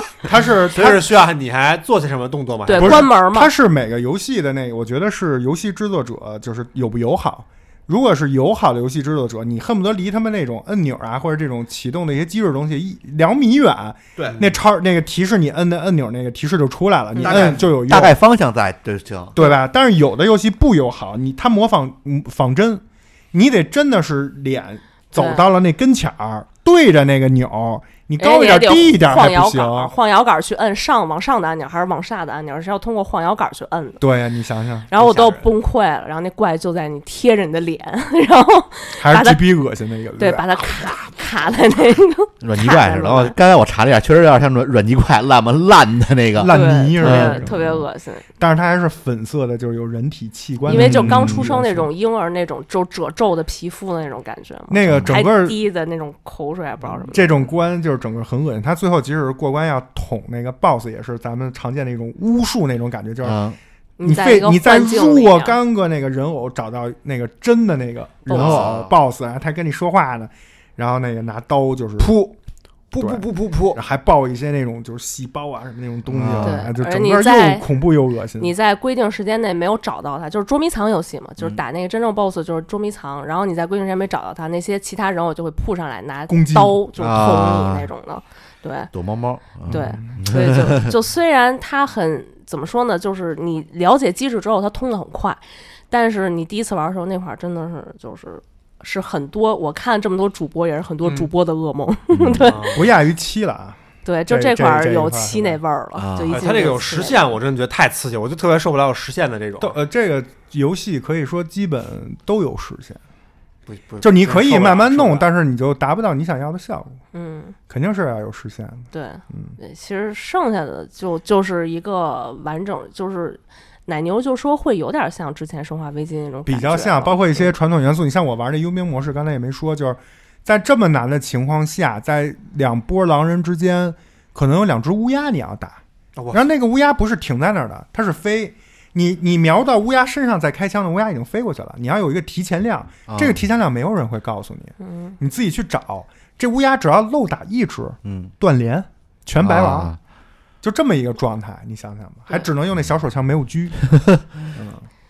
它是所以是需要你还做些什么动作吗？对， 不是关门嘛它，是每个游戏的那个，我觉得是游戏制作者就是友不友好。如果是友好的游戏制作者，你恨不得离他们那种按钮啊，或者这种启动的一些机制的东西一两米远，对那超那个提示你摁的按钮那个提示就出来了，你大概摁就有用，大概方向在就行。对吧？但是有的游戏不友好，你它模仿嗯仿真，你得真的是脸走到了那跟前儿，对着那个钮，你高一点人家也得低一点还哎晃不摇杆，行。晃摇杆去摁上往上的按钮还是往下的按钮，是要通过晃摇杆去摁的。对啊呀，你想想，然后我太吓都人崩溃了，然后那怪就在你贴着你的脸， 然后还是把它巨逼恶心的一个。对，把它卡卡在那 个软泥怪似的，我刚才我查了一下，确实有点像软软泥怪烂吗？烂的那个，烂泥对似的特别，特别恶心。但是它还是粉色的，就是有人体器官的因那为种就东西，刚出生那种婴儿那种就褶皱的皮肤的那种感觉嘛，那个整嗯还个滴的那种口水，不知道什么。这种关就是整个很恶心。它最后即使是过关要捅那个 BOSS，也是咱们常见的一种巫术那种感觉，就是嗯，你在一费个你在幻境里若面，干个那个人偶找到那个真的那个人偶 boss，然后他跟你说话呢，然后那个拿刀就是扑扑对扑扑扑扑，还爆一些那种就是细胞啊什么那种东西啊，对哎就而整你个在又恐怖又恶心。你在规定时间内没有找到他，就是捉迷藏游戏嘛，就是嗯打那个真正 BOSS 就是捉迷藏，然后你在规定时间没找到他，那些其他人偶就会扑上来拿攻击刀就是捅啊你那种的，对。躲猫猫，嗯对，所以就就虽然它很怎么说呢，就是你了解机制之后，它通的很快，但是你第一次玩的时候，那会儿真的是就是是很多，我看这么多主播也是很多嗯主播的噩 梦。嗯对，不亚于七了啊！对，就这块这儿这一有块儿七那味儿啊了，就一哎进它这个就有七实那味儿。现，我真的觉得太刺激，我就特别受不了有实现的这种都。呃，这个游戏可以说基本都有实现，不不嗯就你可以慢慢弄，但但是你就达不到你想要的效果，嗯，肯定是要有实现的。对，嗯对，其实剩下的就就是一个完整，就是奶牛就说会有点像之前《生化危机》那种比感较觉像，了包括一些嗯传统元素。你像我玩的幽冥模式，刚才也没说，就是在这么难的情况下，在两波狼人之间，可能有两只乌鸦你要打，哇然后那个乌鸦不是停在那儿的，它是飞。你你瞄到乌鸦身上再开枪的乌鸦已经飞过去了，你要有一个提前量，啊这个提前量没有人会告诉你，嗯，你自己去找。这乌鸦只要漏打一只，嗯断连，全白亡，啊就这么一个状态，你想想吧，还对只能用那小手枪没有狙。嗯，